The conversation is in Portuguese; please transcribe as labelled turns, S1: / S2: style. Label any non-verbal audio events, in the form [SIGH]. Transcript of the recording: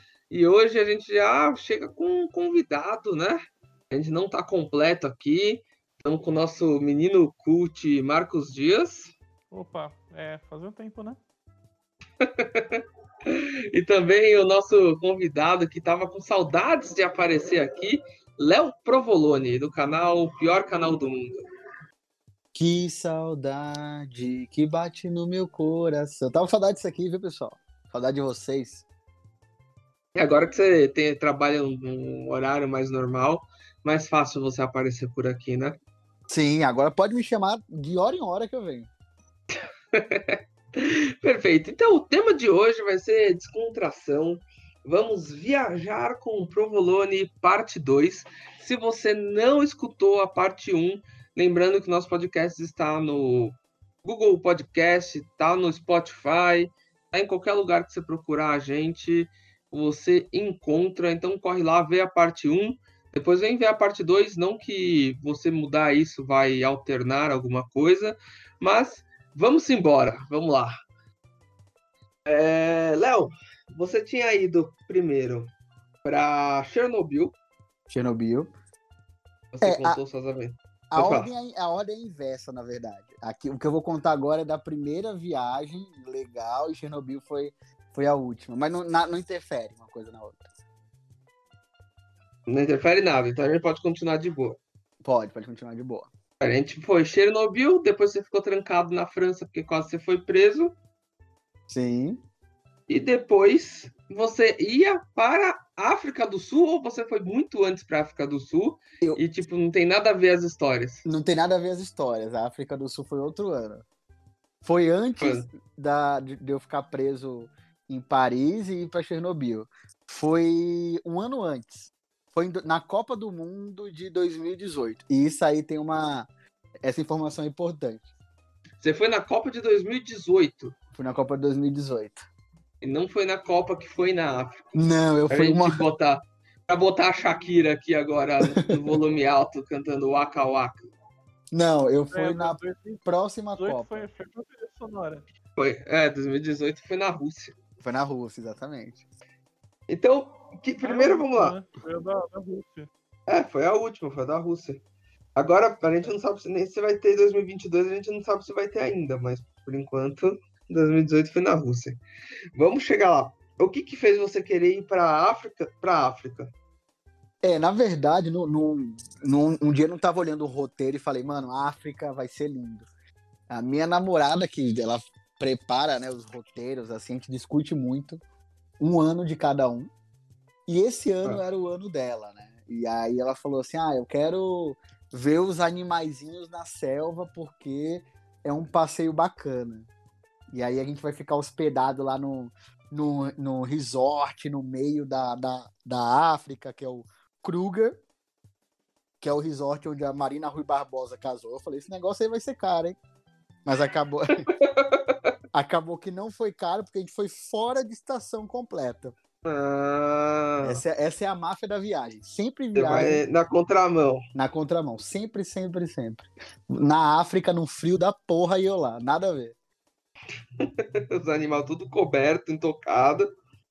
S1: E hoje a gente já chega com um convidado, né? A gente não tá completo aqui. Estamos com o nosso menino cult Marcos Dias.
S2: Opa, é, faz um tempo, né? [LAUGHS]
S1: e também o nosso convidado que estava com saudades de aparecer aqui, Léo Provolone, do canal Pior Canal do Mundo.
S3: Que saudade que bate no meu coração. Tava saudade disso aqui, viu, pessoal? Saudade de vocês.
S1: E agora que você tem, trabalha num horário mais normal, mais fácil você aparecer por aqui, né?
S3: Sim, agora pode me chamar de hora em hora que eu venho. [LAUGHS]
S1: Perfeito. Então, o tema de hoje vai ser descontração. Vamos viajar com o Provolone parte 2. Se você não escutou a parte 1, lembrando que nosso podcast está no Google Podcast, está no Spotify, está em qualquer lugar que você procurar a gente, você encontra. Então corre lá, vê a parte 1, depois vem ver a parte 2, não que você mudar isso vai alternar alguma coisa, mas vamos embora, vamos lá. É, Léo, você tinha ido primeiro para Chernobyl.
S3: Chernobyl.
S1: Você é, contou a, suas aventuras.
S3: A ordem, é, a ordem é inversa, na verdade. Aqui, o que eu vou contar agora é da primeira viagem legal e Chernobyl foi, foi a última. Mas não, na, não interfere uma coisa na outra.
S1: Não interfere nada, então a gente pode continuar de boa.
S3: Pode, pode continuar de boa.
S1: A gente foi Chernobyl, depois você ficou trancado na França porque quase você foi preso.
S3: Sim.
S1: E depois você ia para a África do Sul ou você foi muito antes para a África do Sul eu... e tipo não tem nada a ver as histórias?
S3: Não tem nada a ver as histórias. A África do Sul foi outro ano. Foi antes da, de, de eu ficar preso em Paris e ir para Chernobyl. Foi um ano antes. Foi na Copa do Mundo de 2018. E isso aí tem uma. Essa informação é importante.
S1: Você foi na Copa de 2018?
S3: Fui na Copa de 2018.
S1: E não foi na Copa que foi na África.
S3: Não, eu fui uma.
S1: Botar, pra botar a Shakira aqui agora no volume alto, cantando Waka Waka.
S3: Não, eu fui é, na próxima Copa.
S2: Foi, foi sonora.
S1: Foi, é, 2018 foi na Rússia.
S3: Foi na Rússia, exatamente.
S1: Então, que, primeiro vamos lá.
S2: Né? Foi a da, da Rússia.
S1: É, foi a última, foi a da Rússia. Agora, a gente não sabe se, nem se vai ter 2022, a gente não sabe se vai ter ainda, mas por enquanto 2018 foi na Rússia. Vamos chegar lá. O que, que fez você querer ir para a África? Para África?
S3: É, na verdade, no, no, no, um dia eu não estava olhando o roteiro e falei, mano, África vai ser lindo. A minha namorada, que ela prepara né, os roteiros, assim, a gente discute muito, um ano de cada um. E esse ano ah. era o ano dela, né? E aí ela falou assim: ah, eu quero ver os animaizinhos na selva porque é um passeio bacana. E aí a gente vai ficar hospedado lá no, no, no resort no meio da, da, da África, que é o Kruger, que é o resort onde a Marina Rui Barbosa casou. Eu falei, esse negócio aí vai ser caro, hein? Mas acabou. [LAUGHS] acabou que não foi caro, porque a gente foi fora de estação completa.
S1: Ah.
S3: Essa, é, essa é a máfia da viagem. Sempre viagem.
S1: na contramão.
S3: Na contramão. Sempre, sempre, sempre. Na África, no frio da porra, e eu lá. Nada a ver. [LAUGHS]
S1: Os animais tudo coberto, intocado.